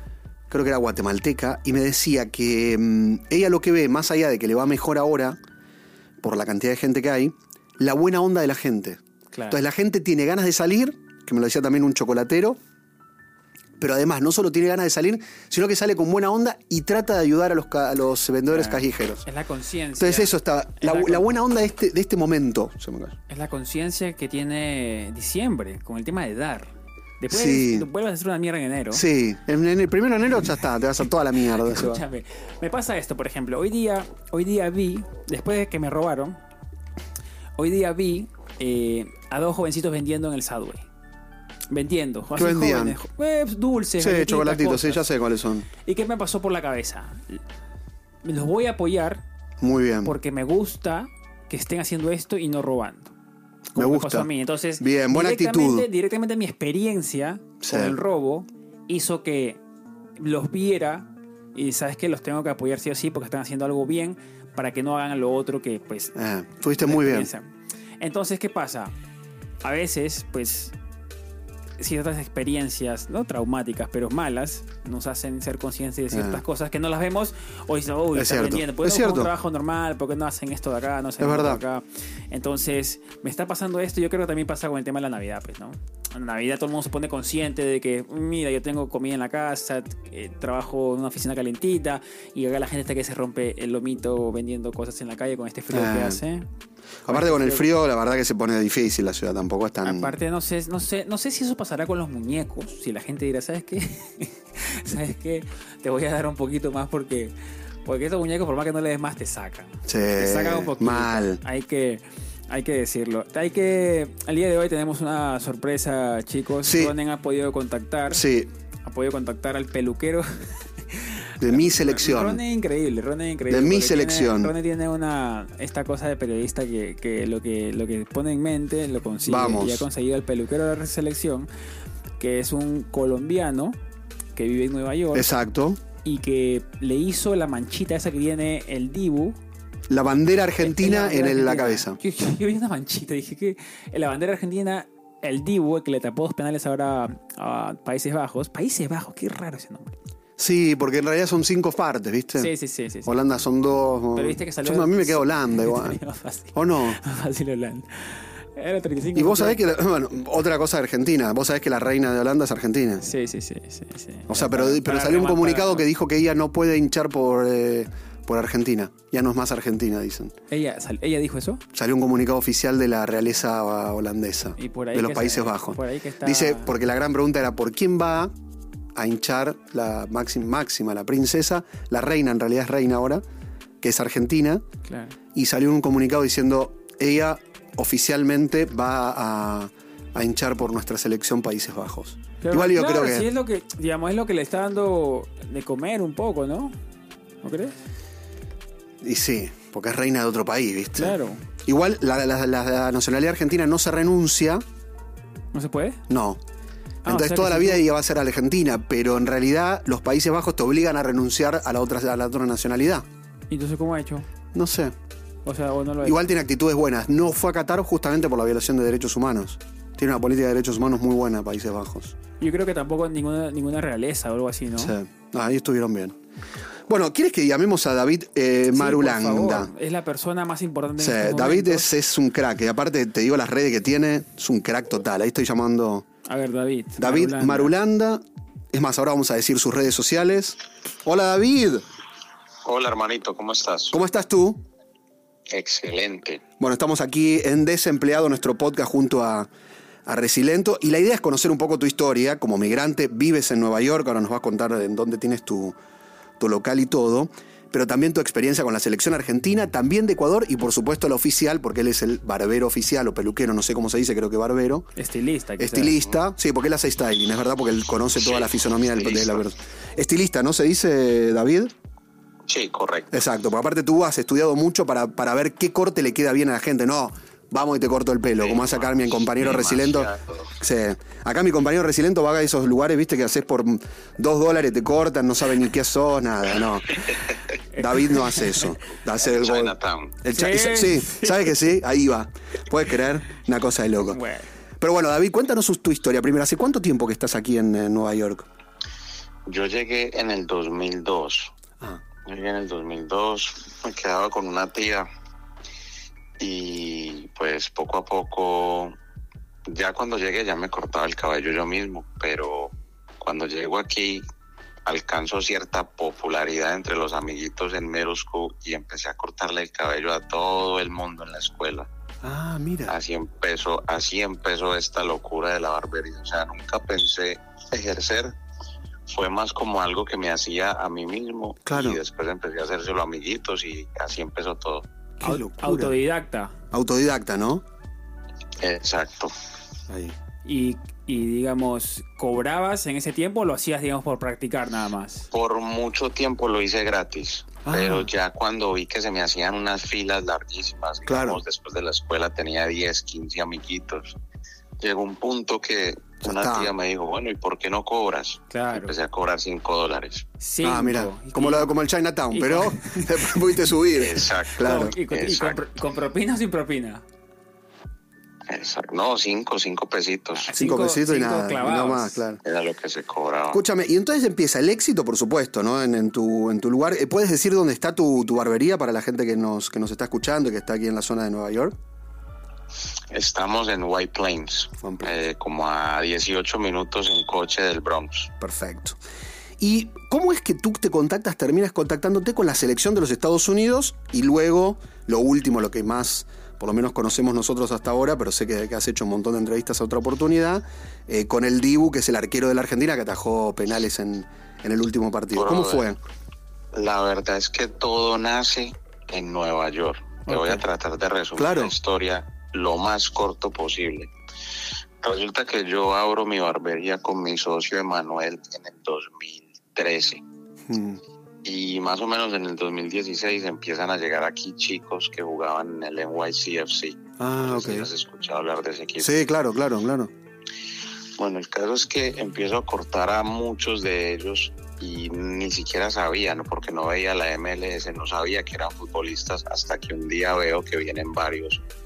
creo que era guatemalteca, y me decía que mm, ella lo que ve, más allá de que le va mejor ahora, por la cantidad de gente que hay, la buena onda de la gente. Claro. Entonces la gente tiene ganas de salir, que me lo decía también un chocolatero, pero además no solo tiene ganas de salir, sino que sale con buena onda y trata de ayudar a los, ca- a los vendedores Claro. callejeros. Es la conciencia. Entonces eso está, Es la, la- la buena onda de este, de este momento. Se me cayó. Es la conciencia que tiene diciembre con el tema de dar. Después Sí. vuelves a hacer una mierda en enero. Sí, en, en el primero de enero ya está, te vas a toda la mierda. se va. Escúchame, me pasa esto, por ejemplo. Hoy día, hoy día vi, después de que me robaron, hoy día vi eh, a dos jovencitos vendiendo en el Subway. Vendiendo, así vendían? jóvenes, jo- eh, dulces, Sí, galletitas, chocolatitos, sí, cosas. ya sé cuáles son. ¿Y qué me pasó por la cabeza? Los voy a apoyar Muy bien. porque me gusta que estén haciendo esto y no robando. Me Como gusta. pasó a mí. Entonces, Bien, buena directamente- actitud. Directamente mi experiencia Sí. con el robo hizo que los viera y sabes que los tengo que apoyar sí o sí porque están haciendo algo bien para que no hagan lo otro que pues Eh, fuiste muy bien. piensan. Entonces, ¿qué pasa? A veces, pues, ciertas experiencias, no traumáticas, pero malas, nos hacen ser conscientes de ciertas Ah. cosas que no las vemos. Hoy dicen, uy, Es están cierto, vendiendo. es ¿Por qué no buscan cierto. un trabajo normal? ¿Por qué no hacen esto de acá? No hacen Es esto de verdad. acá. Entonces, me está pasando esto. Yo creo que también pasa con el tema de la Navidad, pues, ¿no? En Navidad todo el mundo se pone consciente de que, mira, yo tengo comida en la casa, eh, trabajo en una oficina calentita, y acá la gente está que se rompe el lomito vendiendo cosas en la calle con este frío que Ah. hace. Aparte con el frío, la verdad que se pone difícil la ciudad, tampoco es tan... Aparte, no sé, no sé, no sé si eso pasará con los muñecos. Si la gente dirá, ¿sabes qué? ¿Sabes qué? Te voy a dar un poquito más porque. Porque estos muñecos, por más que no le des más, te sacan. Sí, te sacan un poquito. Eh, mal. Hay que. Hay que decirlo. Hay que. Al día de hoy tenemos una sorpresa, chicos. Sí. Ronen ha podido contactar. Sí, Ha podido contactar al peluquero. de mi selección. Ron es increíble, Ron es increíble. De mi porque selección. Tiene, Ron tiene una esta cosa de periodista que, que lo que lo que pone en mente lo consigue Vamos. y ha conseguido el peluquero de la selección, que es un colombiano que vive en Nueva York Exacto. y que le hizo la manchita esa que tiene el Dibu. La bandera argentina bandera en el- la argentina. cabeza. Yo, yo- yo vi una manchita, dije que en la bandera argentina el Dibu, el que le tapó dos penales ahora a Países Bajos. Países Bajos, qué raro ese nombre. Sí, porque en realidad son cinco partes, ¿viste? Sí, sí, sí, sí. sí. Holanda son dos. o- Pero viste que salió- Yo, a mí me queda Holanda igual. Más fácil. ¿O no? Más fácil Holanda. Era 35. Y vos sabés que, la- bueno, otra cosa de Argentina, vos sabés que la reina de Holanda es argentina. Sí, sí, sí, sí, sí. O sea, pero, Para- pero para salió un rematar, comunicado ¿no? que dijo que ella no puede hinchar por, eh, por Argentina. Ya no es más Argentina, dicen. Ella, sal- ella dijo eso. Salió un comunicado oficial de la realeza holandesa, Y por ahí de los que Países está- Bajos. por ahí que está- Dice, porque la gran pregunta era, ¿por quién va a hinchar la máxima, máxima, la princesa, la reina, en realidad es reina ahora, que es argentina? Claro. y salió un comunicado diciendo ella oficialmente va a, a hinchar por nuestra selección Países Bajos. Igual yo Claro, creo que Sí, es lo que, digamos, es lo que le está dando de comer un poco, ¿no? ¿No crees? y sí, porque es reina de otro país, ¿viste? Claro. Igual la, la- la- la nacionalidad argentina no se renuncia, ¿No se puede? no. Ah, Entonces o sea toda que la si vida tú- ella va a ser argentina, pero en realidad los Países Bajos te obligan a renunciar a la otra, a la otra nacionalidad. Entonces, ¿cómo ha hecho? No sé. O sea, o no lo ha Igual tiene actitudes buenas. No fue a Qatar justamente por la violación de derechos humanos. Tiene una política de derechos humanos muy buena, Países Bajos. hecho. Yo creo que tampoco ninguna, ninguna realeza o algo así, ¿no? Sí. Ah, ahí estuvieron bien. Bueno, ¿quieres que llamemos a David eh, Sí, Marulanda? por favor, es la persona más importante. Sí, en estos David momentos. es, es un crack, y aparte te digo las redes que tiene, es un crack total. Ahí estoy llamando A ver, David. David Marulanda. Es más, ahora vamos a decir sus redes sociales. Hola David, Hola hermanito, ¿cómo estás? ¿cómo estás tú? Excelente. Bueno, estamos aquí en Desempleado, nuestro podcast junto a, a Resilento. Y la idea es conocer un poco tu historia. Como migrante, vives en Nueva York, ahora nos vas a contar en dónde tienes tu, tu local y todo. Pero también tu experiencia con la selección argentina, también de Ecuador y por supuesto la oficial, porque él es el barbero oficial o peluquero, no sé cómo se dice, creo que barbero. Estilista. quizás. Estilista, sí, porque él hace styling, es verdad, porque él conoce toda Sí, la fisonomía del, de la estilista. persona. Estilista, ¿no se dice, David? Sí, correcto. Exacto, porque aparte tú has estudiado mucho para, para ver qué corte le queda bien a la gente. No, vamos y te corto el pelo, Sí, como hace acá mi compañero demasiado. Resilento. Sí. Acá mi compañero Resilento va a esos lugares, viste, que haces por dos dólares, te cortan, no saben ni qué sos, nada, no. David no hace eso. Hace el- Chinatown. el cha- Sí. sí, ¿sabes que sí? Ahí va. ¿Puedes creer? Una cosa de loco. Bueno. Pero bueno, David, cuéntanos tu historia. Primero, ¿hace cuánto tiempo que estás aquí en, eh, Nueva York? Yo llegué en el 2002. Ah. Llegué en el 2002, me quedaba con una tía y pues poco a poco, ya cuando llegué ya me cortaba el cabello yo mismo, pero cuando llego aquí alcanzo cierta popularidad entre los amiguitos en middle school y empecé a cortarle el cabello a todo el mundo en la escuela. Ah, mira. Así empezó, así empezó esta locura de la barbería. O sea, nunca pensé ejercer. Fue más como algo que me hacía a mí mismo. Claro. Y después empecé a hacérselo a amiguitos y así empezó todo. Qué Au- locura. Autodidacta. Autodidacta, ¿no? Exacto. Ahí. Y, y, digamos, ¿cobrabas en ese tiempo o lo hacías, digamos, por practicar nada más? Por mucho tiempo lo hice gratis. Ah. Pero ya cuando vi que se me hacían unas filas larguísimas, Claro. digamos, después de la escuela tenía 10, 15 amiguitos. Llegó un punto que Ya una está. tía me dijo, bueno, ¿y por qué no cobras? Claro. Empecé a cobrar 5 dólares. Cinco. Ah, mira, Y- como, y- lo- como el Chinatown, y- pero te pudiste subir. Exacto. Claro. Con- y con, y con Exacto. pro- con propina o sin propina. Exacto. No, cinco, cinco pesitos. Cinco, Cinco- pesitos y cinco nada, y clavados. nada más, claro. Era lo que se cobraba. Escúchame, y entonces empieza el éxito, por supuesto, ¿no? En, en tu, en tu lugar. Eh, ¿Puedes decir dónde está tu, tu barbería para la gente que nos, que nos está escuchando y que está aquí en la zona de Nueva York? Estamos en White Plains, Juan Plains. eh, como a 18 minutos en coche del Bronx. Perfecto. ¿Y cómo es que tú te contactas, terminas contactándote con la selección de los Estados Unidos y luego, lo último, lo que más, por lo menos conocemos nosotros hasta ahora, pero sé que, que has hecho un montón de entrevistas a otra oportunidad, eh, con el Dibu, que es el arquero de la Argentina que atajó penales en, en el último partido? ¿Cómo fue? Brother. La verdad es que todo nace en Nueva York. Te voy a Ok. tratar de resumir Claro. la historia lo más corto posible. Resulta que yo abro mi barbería con mi socio Emanuel en el 2013. Mm, Y más o menos en el 2016 empiezan a llegar aquí chicos que jugaban en el NYCFC. Ah, No sé si ok. has escuchado hablar de ese equipo. Sí, claro, claro, claro. Bueno, el caso es que empiezo a cortar a muchos de ellos y ni siquiera sabía, ¿no? porque no veía la MLS, no sabía que eran futbolistas hasta que un día veo que vienen varios